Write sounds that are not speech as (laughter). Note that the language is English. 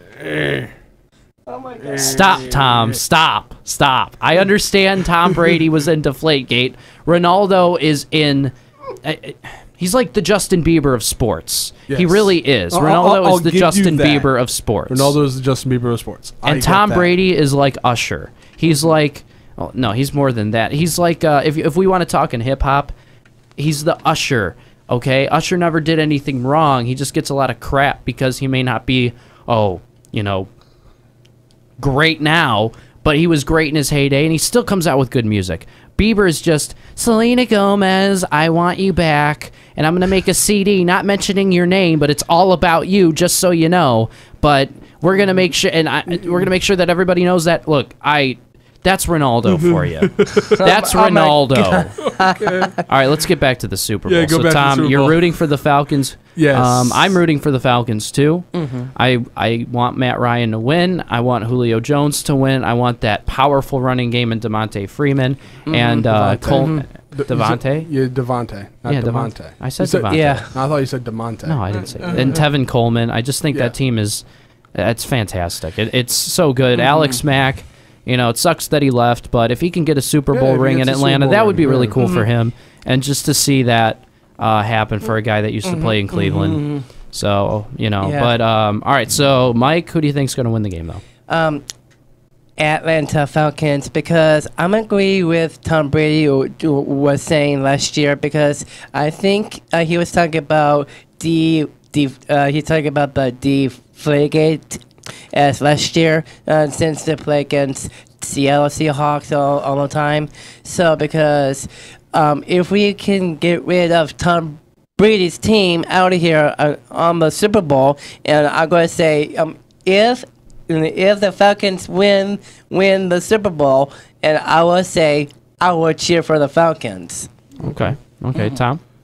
Stop, Tom. Stop. Stop. I understand Tom Brady was in Deflategate. Ronaldo is in. uh, he's like the Justin Bieber of sports. He really is. I'll- Ronaldo I'll- I'll is the Justin. Bieber of sports. Ronaldo is the Justin Bieber of sports. I and Tom. Brady is like Usher. He's like, oh, no, he's more than that. He's like, uh, if if we want to talk in hip hop, he's the Usher. Okay, Usher never did anything wrong. He just gets a lot of crap because he may not be, oh, you know, great now, but he was great in his heyday, and he still comes out with good music. Bieber is just Selena Gomez. I want you back, and I'm gonna make a CD, not mentioning your name, but it's all about you, just so you know. But we're gonna make sure, and I, we're gonna make sure that everybody knows that. Look, I. That's Ronaldo mm-hmm. for you. (laughs) That's Oh Ronaldo. (laughs) All right, let's get back to the Super Bowl. Yeah, so back to the Tom, you're rooting for the Falcons. Yes. Um, I'm rooting for the Falcons too. Mhm. I I want Matt Ryan to win. I want Julio Jones to win. I want that powerful running game in Demonte Freeman and uh, Devonta. Cole Mhm. D- Devonta. Yeah, Devonta. Not Yeah, Devonta. Devonta. I said You Devonta. Yeah. I thought you said Demonte. No, I didn't say. that. And Tevin Coleman. I just think Yeah. that team is it's fantastic. It, it's so good. Alex Mack. You know, it sucks that he left, but if he can get a Super Yeah, Bowl if ring in Atlanta, that would be ring, really cool for Mhm. him. And just to see that uh, happen for a guy that used to play in Cleveland. So you know, Yeah. but um, all right. So Mike, who do you think's going to win the game though? Um, Atlanta Falcons because I'm agree with Tom Brady who- who was saying last year because I think uh, he was talking about the the uh, he's talking about the deflagate as last year uh, since they play against Seattle Seahawks all, all the time. So because um, if we can get rid of Tom Brady's team out of here uh, on the Super Bowl, and I'm going to say um, if if the Falcons win win the Super Bowl, and I will say I will cheer for the Falcons. Okay. Okay, Tom.